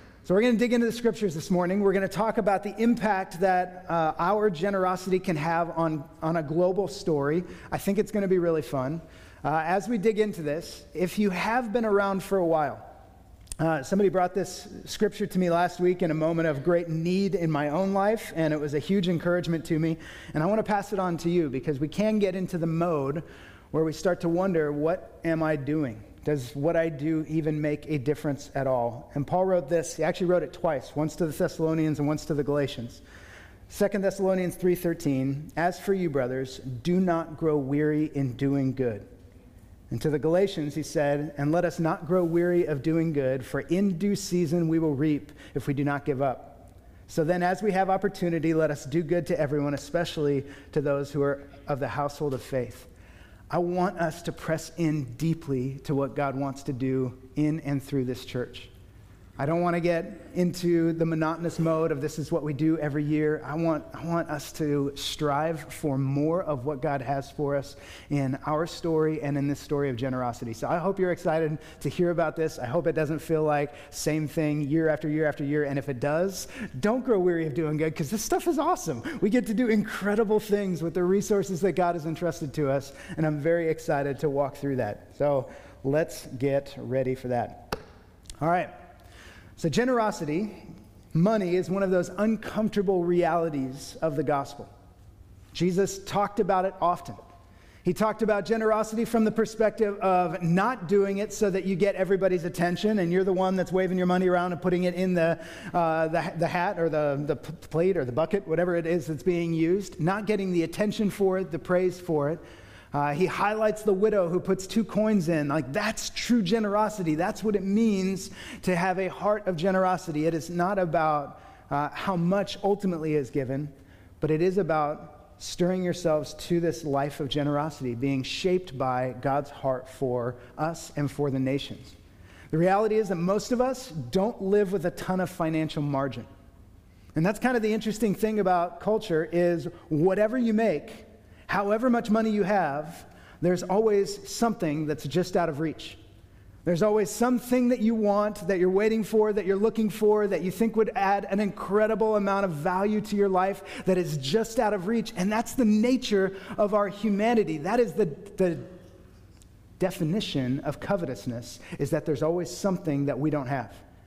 So, we're going to dig into the scriptures this morning. We're going to talk about the impact that uh, our generosity can have on, on a global story. I think it's going to be really fun. Uh, as we dig into this, if you have been around for a while, uh, somebody brought this scripture to me last week in a moment of great need in my own life, and it was a huge encouragement to me. And I want to pass it on to you because we can get into the mode where we start to wonder, what am I doing? Does what I do even make a difference at all? And Paul wrote this, he actually wrote it twice, once to the Thessalonians and once to the Galatians. 2 Thessalonians 3:13 As for you brothers do not grow weary in doing good and to the Galatians, he said, And let us not grow weary of doing good, for in due season we will reap if we do not give up. So then, as we have opportunity, let us do good to everyone, especially to those who are of the household of faith. I want us to press in deeply to what God wants to do in and through this church. I don't want to get into the monotonous mode of this is what we do every year. I want, I want us to strive for more of what God has for us in our story and in this story of generosity. So I hope you're excited to hear about this. I hope it doesn't feel like same thing year after year after year. And if it does, don't grow weary of doing good because this stuff is awesome. We get to do incredible things with the resources that God has entrusted to us. And I'm very excited to walk through that. So let's get ready for that. All right. So, generosity, money, is one of those uncomfortable realities of the gospel. Jesus talked about it often. He talked about generosity from the perspective of not doing it so that you get everybody's attention and you're the one that's waving your money around and putting it in the, uh, the, the, hat or the, the plate or the bucket, whatever it is that's being used, not getting the attention for it, the praise for it, uh, he highlights the widow who puts two coins in. Like, that's true generosity. That's what it means to have a heart of generosity. It is not about uh, how much ultimately is given, but it is about stirring yourselves to this life of generosity, being shaped by God's heart for us and for the nations. The reality is that most of us don't live with a ton of financial margin. And that's kind of the interesting thing about culture is whatever you make, however much money you have, there's always something that's just out of reach. There's always something that you want, that you're waiting for, that you're looking for, that you think would add an incredible amount of value to your life that is just out of reach. And that's the nature of our humanity. That is the, the definition of covetousness, is that there's always something that we don't have.